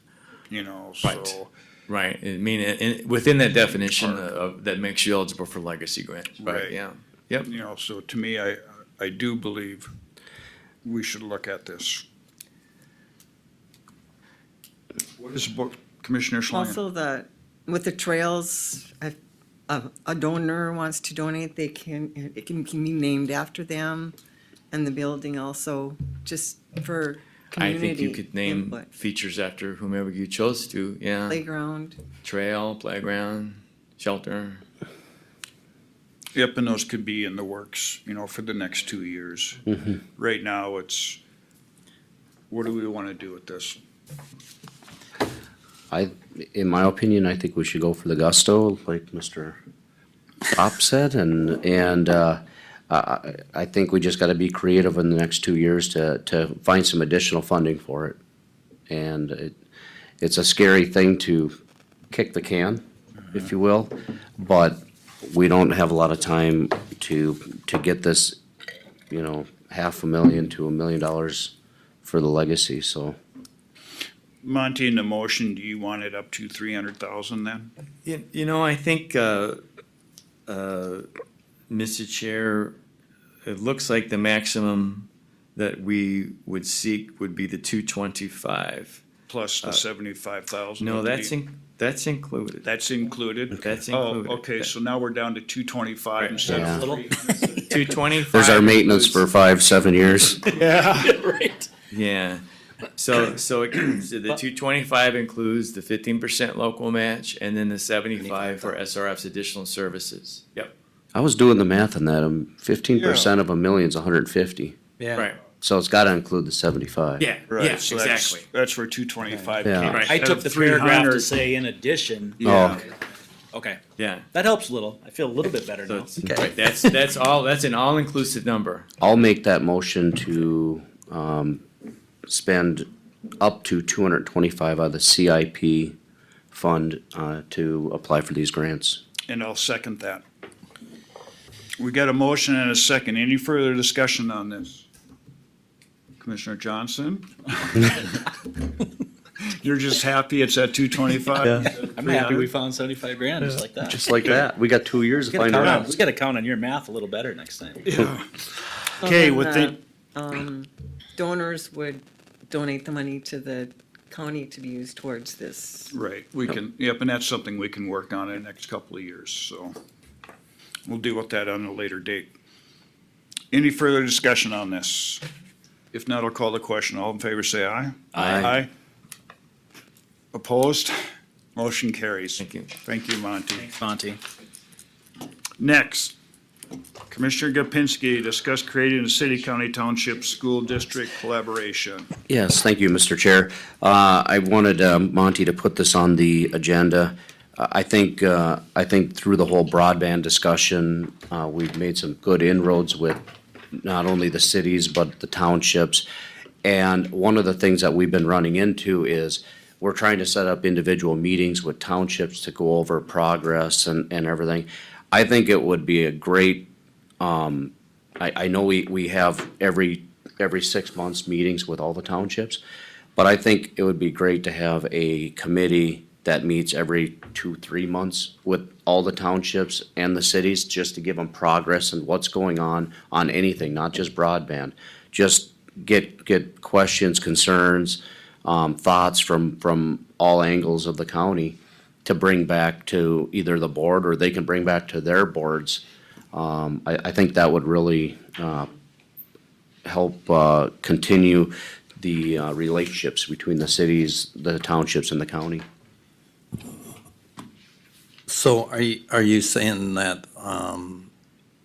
You know, Right. so, Right. I mean, in, in- within that definition of, that makes you eligible for legacy grant. Right. Yeah. Yep. you know, so to me, I, I do believe we should look at this. What is, Bo- Commissioner Schlangen? Also the, with the trails, if a, a donor wants to donate, they can, it can, can be named after them. And the building also, just for I think community you could name input. features after whomever you chose to. Yeah. Playground, Trail, playground, shelter. Yep, and those could be in the works, you know, for the next two years. Mm-hmm. Right now, it's, what do we want to do with this? I, in my opinion, I think we should go for the gusto, like Mr. Pop said, and, and, uh, I- I, I think we just gotta be creative in the next two years to, to find some additional funding for it. And it, it's a scary thing to kick the can, if you will, but we don't have a lot of time to, to get this, you know, half a million to a million dollars for the legacy, so. Monty, in the motion, do you want it up to three hundred thousand then? You, you know, I think, uh, uh, Mr. Chair, it looks like the maximum that we would seek would be the two twenty-five. Plus the Uh, seventy-five thousand? No, that's in, that's included. That's included? That's Oh, included. okay, so now we're down to two twenty-five instead Yeah. of three hundred. Two twenty-five. There's our maintenance for five, seven years. Yeah, so, so it, so the two twenty-five includes the fifteen percent local match and then the seventy-five for SRF's additional services. Yep. I was doing the math on that. um, Fifteen percent of a million is hundred and fifty, Right, so it's got to include the seventy-five. yeah, yeah, Right, so that's- exactly. That's where two twenty-five Yeah. came. Right. I instead took of the paragraph 300. to say in addition. Oh, Yeah, Okay, Yeah, that helps a little. I feel a little bit better so now. it's, right, that's, that's all, that's an all-inclusive number. I'll make that motion to um, spend up to two hundred and twenty-five out of the CIP fund uh, to apply for these grants. and I'll second that. We got a motion and a second. Any further discussion on this? Commissioner Johnson? You're just happy it's at two twenty-five? I'm happy we found seventy-five grand, just like that. Just like that, we got two years to We gotta find count on- out. we gotta count on your math a little better next time. Okay, Well, with then, the, donors would donate the money to the county to be used towards this. right, we can, yep, and that's something we can work on in the next couple of years, so. We'll deal with that on a later date. Any further discussion on this? If not, I'll call the question. All in favor, say aye. Aye. Aye. Opposed? Motion carries. Thank you. Thank you, Monty. Monty. Next, Commissioner Gopinski, discuss creating a city-county township school district collaboration. Yes, thank you, Mr. Chair. Uh, I wanted um, Monty to put this on the agenda. I I think, uh, I think through the whole broadband discussion, uh, we've made some good inroads with not only the cities, but the townships. And one of the things that we've been running into is we're trying to set up individual meetings with townships to go over progress and, and everything. I think it would be a great I, I know we, we have every, every six months meetings with all the townships, but I think it would be great to have a committee that meets every two, three months with all the townships and the cities, just to give them progress and what's going on, on anything, not just broadband. Just get, get questions, concerns, um, thoughts from, from all angles of the county to bring back to either the board or they can bring back to their boards. I, I think that would really uh, help uh, continue the uh, relationships between the cities, the townships, and the county. So are you, are you saying that, um,